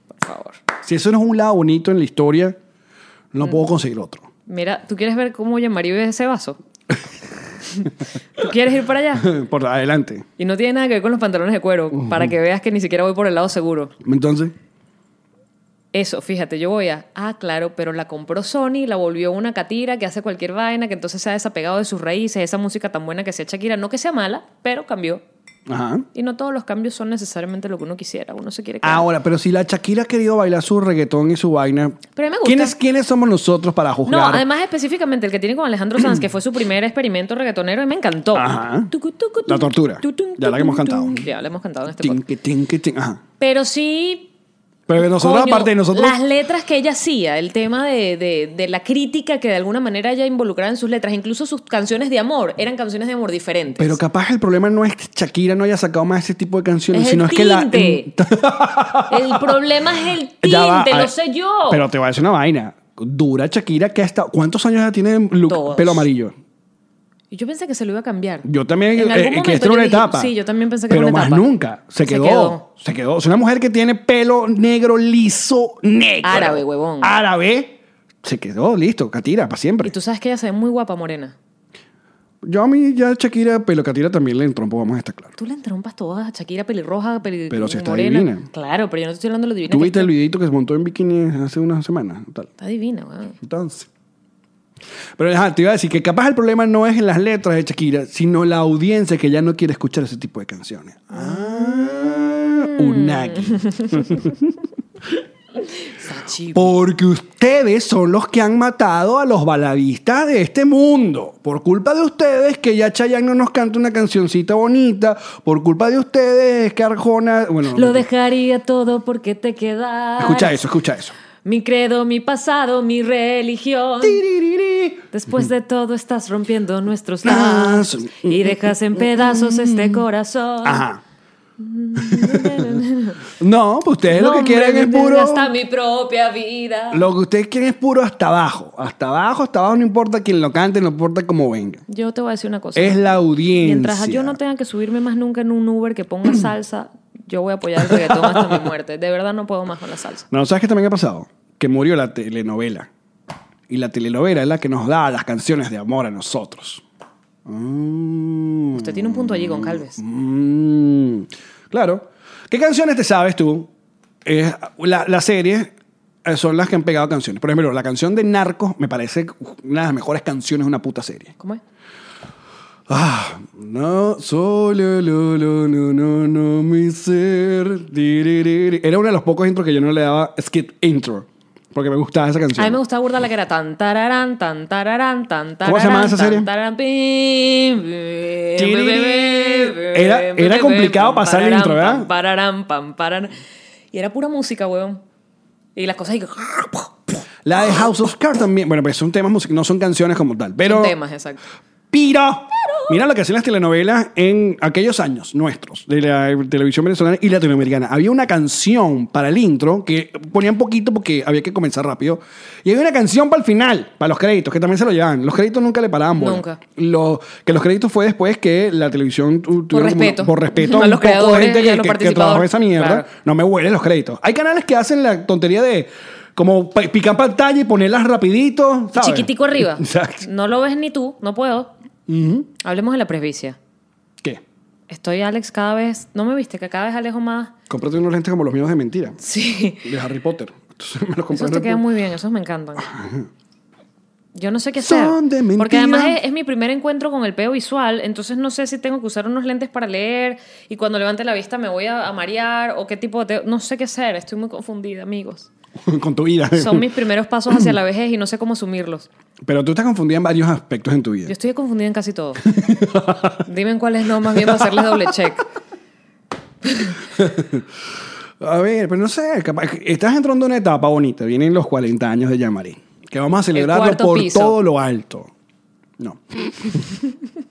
Por favor. Si eso no es un lado bonito en la historia, no Mm. puedo conseguir otro. Mira, ¿tú quieres ver cómo Yamari bebe ese vaso? ¿Tú quieres ir para allá? Por adelante. Y no tiene nada que ver con los pantalones de cuero, para que veas que ni siquiera voy por el lado seguro. Entonces, Eso, fíjate, yo voy a, ah, claro, pero la compró Sony, la volvió una catira que hace cualquier vaina, que entonces se ha desapegado de sus raíces, esa música tan buena que hacía Shakira, no que sea mala, pero cambió. ajá. Y no todos los cambios son necesariamente lo que uno quisiera, uno se quiere cambiar. Ahora, pero si la Shakira ha querido bailar su reggaetón y su vaina, Pero a mí me gusta. ¿quiénes, ¿quiénes somos nosotros para No, juzgar? además específicamente el que tiene con Alejandro Sanz, que fue su primer experimento reggaetonero y me encantó. Ajá. Tucu, tucu, La tucu, tortura. tucu, Ya la tucu, hemos tucu. cantado. Ya la hemos cantado en este podcast. Tinque, tinque, tin- ajá. Pero sí. Pero que nosotros, coño, aparte de nosotros, Las letras que ella hacía, el tema de, de- de la crítica que de alguna manera ella involucraba en sus letras, incluso sus canciones de amor, eran canciones de amor diferentes. pero capaz el problema no es que Shakira no haya sacado más ese tipo de canciones, es el sino es que la... tinte. el problema es el tinte, Ya va, a lo ver, sé yo. Pero te voy a decir una vaina. Dura Shakira que hasta... ¿Cuántos años ya tiene look Todos. pelo amarillo? Y yo pensé que se lo iba a cambiar. Yo también, En eh, algún que momento esto era yo una dije, etapa. Sí, yo también pensé que Pero era una más etapa. nunca. Se quedó, se quedó. Es una mujer que tiene pelo negro, liso, negro. Árabe, huevón. Árabe. Se quedó, listo, Catira, para siempre. Y tú sabes que ella se ve muy guapa morena. Yo a mí ya Shakira, pero Catira también le entrompo, vamos a estar claro. Tú le entrompas todas a Shakira pelirroja, pelirroja. Pero si está divina. Claro, pero yo no te estoy hablando de lo divina. ¿Tú que viste está. el videito que se montó en bikini hace unas semanas? Tal. Está divina, weón. Entonces. Pero ajá, te iba a decir que capaz el problema no es en las letras de Shakira, sino la audiencia que ya no quiere escuchar ese tipo de canciones. Ah, Mm. Unagi. Sachi. Porque ustedes son los que han matado a los baladistas de este mundo. Por culpa de ustedes que ya Chayanne no nos canta una cancioncita bonita. Por culpa de ustedes que Arjona... Bueno, Lo no- dejaría todo porque te quedas. Escucha eso, escucha eso. Mi credo, mi pasado, mi religión. Tiririri. Después de todo estás rompiendo nuestros Lazos. lazos y dejas en pedazos este corazón. Mm, Ajá. No, pues ustedes lo que Nombre quieren de es Dios, puro... Hasta mi propia vida. Lo que ustedes quieren es puro hasta abajo. Hasta abajo, hasta abajo, no importa quién lo cante, no importa cómo venga. Yo te voy a decir una cosa. Es la audiencia. Mientras yo no tenga que subirme más nunca en un Uber que ponga salsa, yo voy a apoyar el reggaetón hasta mi muerte. De verdad no puedo más con la salsa. No, ¿sabes qué también ha pasado? Que murió la telenovela. Y la telenovela es la que nos da las canciones de amor a nosotros. Mm, Usted tiene un punto allí, Goncalves. mm. Claro. ¿Qué canciones te sabes tú? Eh, la, la serie eh, son las que han pegado canciones. Por ejemplo, la canción de Narcos me parece una de las mejores canciones de una puta serie. ¿Cómo es? Ah, no, solo, lo, lo, no, no, no, mi ser. Tiririri. Era uno de los pocos intros que yo no le daba skip intro. Porque me gustaba esa canción. A mí me gustaba burda la que era tan tararán, tan tararán, tan tararán. ¿Cómo se llamaba esa tan serie? tararán, pim, bim, Tiriri. bim, bim, Era- bim, era bim, complicado pam, pasar el pararán, intro, ¿verdad? pam, pararán, pam, pararán. Y era pura música, weón. Y las cosas ahí que- La de House of Cards también. Bueno, pues son temas musicales, no son canciones como tal. Pero. Son temas, exacto. Piro. Mira lo que hacían las telenovelas en aquellos años nuestros, de la televisión venezolana y latinoamericana. Había una canción para el intro que ponían poquito porque había que comenzar rápido. Y había una canción para el final, para los créditos, que también se lo llevaban. Los créditos nunca le paraban. bola. Nunca. Lo- que los créditos fue después que la televisión tu- tuvieron como- respeto. por respeto a, A un los poco de creadores gente y que, a los que- que participadores. trabajó en esa mierda. Claro. No me huelen los créditos. Hay canales que hacen la tontería de como pa- picar pantalla y ponerlas rapidito. ¿sabes? Chiquitico arriba. Exacto. No lo ves ni tú, no puedo. Hablemos de la presbicia. ¿Qué? Estoy, Alex, cada vez. ¿No me viste? Que cada vez alejo más. Cómprate unos lentes como los míos de mentira. Sí. De Harry Potter. Entonces me los compré. Esos en te Harry quedan muy Potter. bien, esos me encantan. Yo no sé qué hacer. Son de porque mentira. además es, es mi primer encuentro con el peo visual, entonces no sé si tengo que usar unos lentes para leer y cuando levante la vista me voy a, a marear o qué tipo de... No sé qué hacer, estoy muy confundida, amigos. Con tu vida. Son mis primeros pasos hacia la vejez y no sé cómo asumirlos. Pero tú estás confundida en varios aspectos en tu vida. Yo estoy confundida en casi todo. Dime en cuáles no, más bien para hacerles doble check. A ver, pero no sé. capaz- estás entrando en una etapa bonita. Vienen los 40 años de Yamari. Que vamos a celebrarlo cuarto por piso. todo lo alto. No.